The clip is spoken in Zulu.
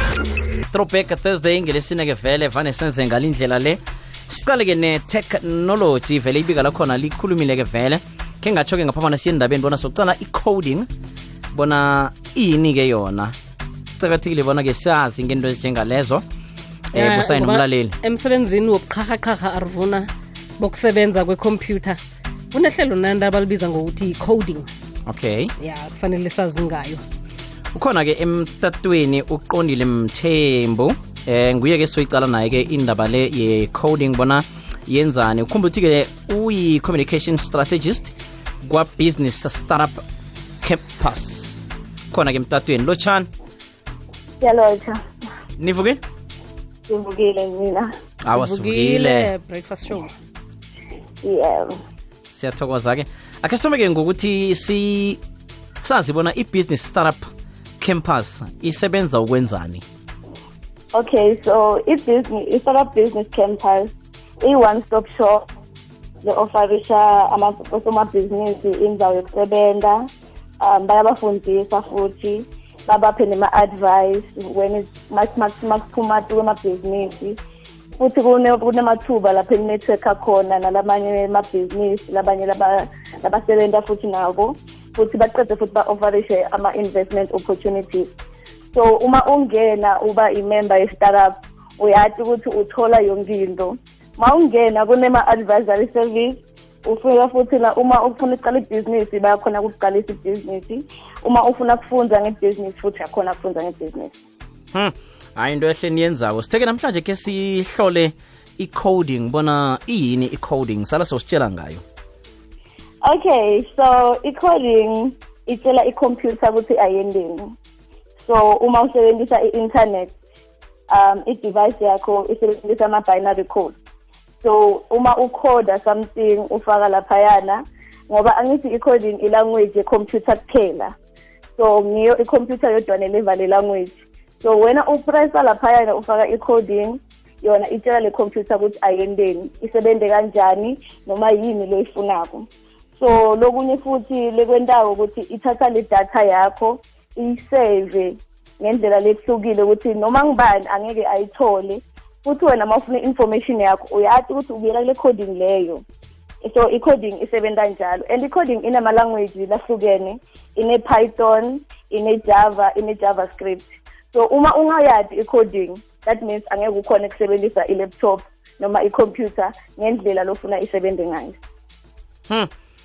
tropeka thursday ngelesine-ke vele vane senze ngalindlela le. Siqale-ke ne-technology vele ibika lakhona likhulumile-ke vele khe ngatsho-ke ngaphambana siye endabeni bona sokucala i-coding bona iyini-ke yona. Cakathekile bona-ke sazi ngento ezinjengalezo um Ya, busayini ngoba umlaleli. emsebenzini wokuqharhaqharha arvuna bokusebenza kwekhompyutha kunehlelo nanda abalibiza ngokuthi i-coding okay. Ya kufanele sazi ngayo. Ukhona-ke emtatweni uqondile mthembu. Eh nguye-ke soyicala naye-ke indaba le ye-coding bona yenzani. Ukhumbula ukuthi-ke uyi-communication strategist kwa-business startup campus. Khona-ke emtatweni. Lotshani? Siyalotsha. nivukile Sivukile mina. awa sivukile breakfast show. Yeah. siyathokoza-ke akhe sithome-ke ngokuthi si sazi bona i-business startup campus isebenza ukwenzani? Okay, so i-business, i-startup business campus, i-one-stop shop, le-offerisha osomabhizinisi indawo yokusebenza, um bayabafundisa futhi, babaphe nema-advice masiphuma kwemabhizinisi futhi kune- kunemathuba lapho i-network akhona nalamanye amabhizinisi labanye laba- labasebenta futhi nabo futhi baqede futhi ba-offerishe ama-investment opportunities. So uma ungena uba imember ye-startup uyathi ukuthi uthola yonke into. Ma ungena kunema-advisory service ufika futhi la uma ufuna ukuqala ibhizinisi bayakhona ukuqalisa ibhizinisi. Uma ufuna kufunda ngebhizinisi futhi yakhona kufunda ngebhizinisi. Hmm. Hayi into ehle niyenzako. Sitheke namhlanje ke sihlole i-coding bona iyini i-coding? Sala sositshela ngayo. Okay so i-coding itshela ikhompyutha ukuthi ayendeni. So uma usebenzisa i-internet um i-device yakho isebenzisa ama-binary code. So uma ukhoda something ufaka laphayana ngoba angithi i-coding i-language ye-computer kuphela. So ngiyo i-computer yodwa le language so wena upressa laphayana ufaka i-coding yona itshela le computer ukuthi ayendeni isebende kanjani noma yini loyifunako so lokunye futhi lekwentawo ukuthi ithatha le data yakho iyiseve ngendlela lehlukile ukuthi noma ngibani angeke ayithole futhi wena uma ufuna i-information yakho uyathi ukuthi ubuyela kule coding leyo. So i-coding isebenza njalo and i-coding inama-language lahlukene ine-python ine-java ine-javascript. So uma ungayazi i-coding that means angeke ukhona ukusebenzisa i-laptop noma i-computer ngendlela lofuna isebenze ngayo. Hm